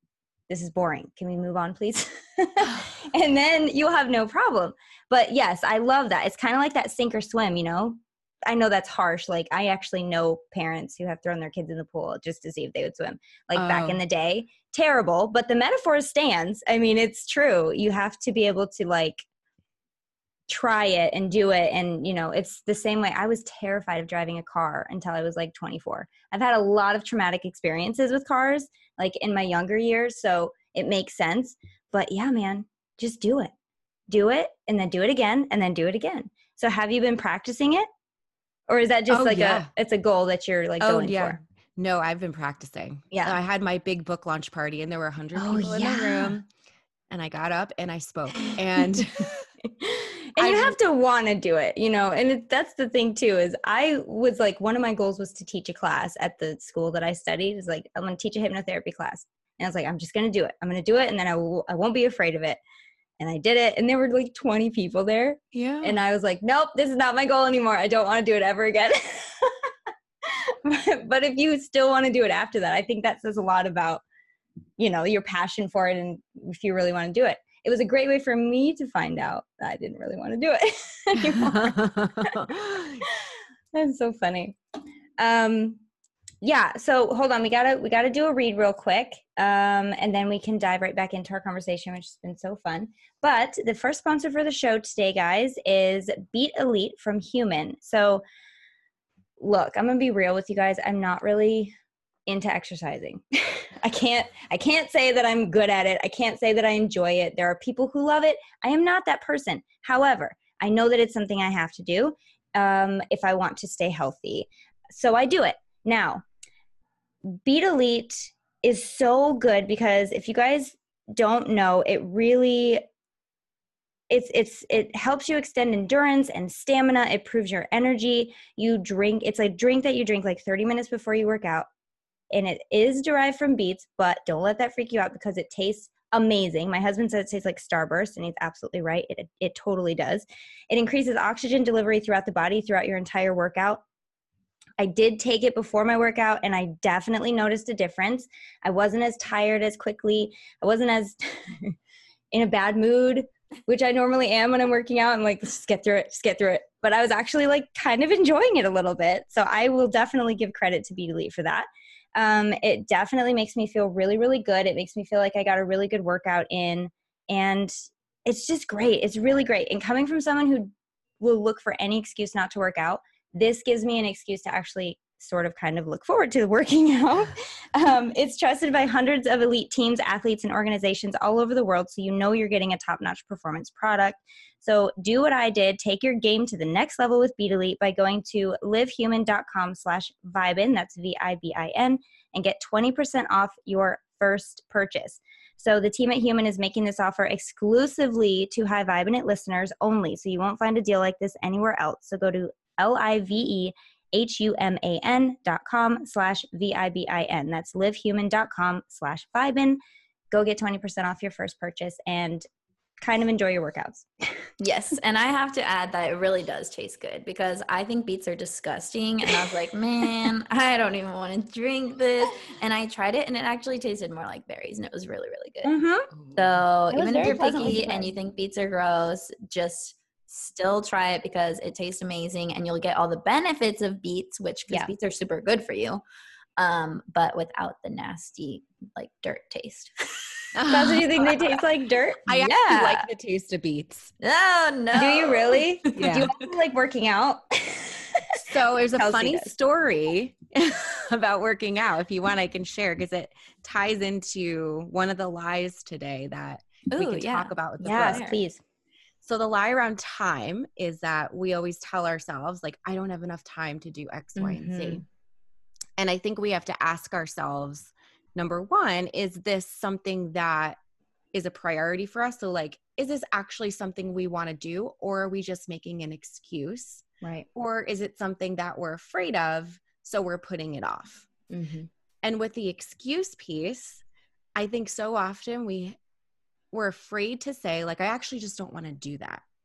this is boring. Can we move on, please? and then you'll have no problem. But yes, I love that. It's kind of like that sink or swim, you know? I know that's harsh. Like, I actually know parents who have thrown their kids in the pool just to see if they would swim, like oh. back in oh. the day. Terrible, but the metaphor stands. I mean, it's true. You have to be able to, like, try it and do it and you know it's the same way i was terrified of driving a car until i was like 24 i've had a lot of traumatic experiences with cars like in my younger years so it makes sense. But yeah man just do it. Do it and then do it again and then do it again. So have you been practicing it? Or is that just oh, like yeah. a it's a goal that you're like oh, going yeah. for? No i've been practicing. Yeah. I had my big book launch party and there were 100 oh, people yeah. in the room and i got up and i spoke and and you have to want to do it you know and it, that's the thing too is i was like one of my goals was to teach a class at the school that i studied is like i'm going to teach a hypnotherapy class. And i was like i'm just going to do it i'm going to do it and then I w- I won't be afraid of it. And i did it and there were like 20 people there. Yeah. And i was like nope this is not my goal anymore i don't want to do it ever again. But, but if you still want to do it after that i think that says a lot about you know your passion for it and if you really want to do it it was a great way for me to find out that I didn't really want to do it That's so funny. Um, yeah. So hold on, we gotta we gotta do a read real quick, um, and then we can dive right back into our conversation, which has been so fun. But the first sponsor for the show today, guys, is BeetElite from Human. So, look, I'm gonna be real with you guys. I'm not really into exercising. I can't I can't say that I'm good at it. I can't say that I enjoy it. There are people who love it. I am not that person. However, I know that it's something I have to do um, if I want to stay healthy. So I do it. Now, BeetElite is so good because if you guys don't know, it really it's it's it helps you extend endurance and stamina it proves your energy you drink it's a drink that you drink like 30 minutes before you work out and it is derived from beets, but don't let that freak you out because it tastes amazing. My husband said it tastes like Starburst, and he's absolutely right. It, it totally does. It increases oxygen delivery throughout the body throughout your entire workout. I did take it before my workout, and I definitely noticed a difference. I wasn't as tired as quickly. I wasn't as in a bad mood, which I normally am when I'm working out. I'm like, just get through it, just get through it. But I was actually like kind of enjoying it a little bit. So I will definitely give credit to BeetElite for that um, it definitely makes me feel really, really good. It makes me feel like I got a really good workout in. And it's just great. It's really great. And coming from someone who will look for any excuse not to work out, this gives me an excuse to actually sort of kind of look forward to working out. Um, it's trusted by hundreds of elite teams, athletes, and organizations all over the world, so you know you're getting a top notch performance product. So do what I did. Take your game to the next level with BeetElite by going to livehuman.com slash Vibin, that's V-I-B-I-N, and get 20% off your first purchase. So the team at Human is making this offer exclusively to High Vibin' It listeners only. So you won't find a deal like this anywhere else. So go to L-I-V-E H-U-M-A-N dot com slash V-I-B-I-N. That's livehuman.com slash Vibin. Go get 20% off your first purchase and kind of enjoy your workouts. yes. And I have to add that it really does taste good because I think beets are disgusting. And I was like, man, I don't even want to drink this. And I tried it and it actually tasted more like berries and it was really, really good. Mm-hmm. So even if you're picky and you think beets are gross, just still try it because it tastes amazing and you'll get all the benefits of beets, which because Yeah. beets are super good for you. Um, but without the nasty like dirt taste. That's what you think they taste like dirt? I Yeah. actually like the taste of beets. oh no. Do you really? Yeah. Do you also like working out? So there's a Kelsey funny does. story about working out. If you want, I can share because it ties into one of the lies today that we can yeah. talk about with the yes, please. So the lie around time is that we always tell ourselves like I don't have enough time to do X, Y, and Z. Mhm. And I think we have to ask ourselves number 1, is this something that is a priority for us? So like is this actually something we want to do or are we just making an excuse? Right. Or is it something that we're afraid of so we're putting it off? Mm-hmm. And with the excuse piece, I think so often we we're afraid to say like I actually just don't want to do that.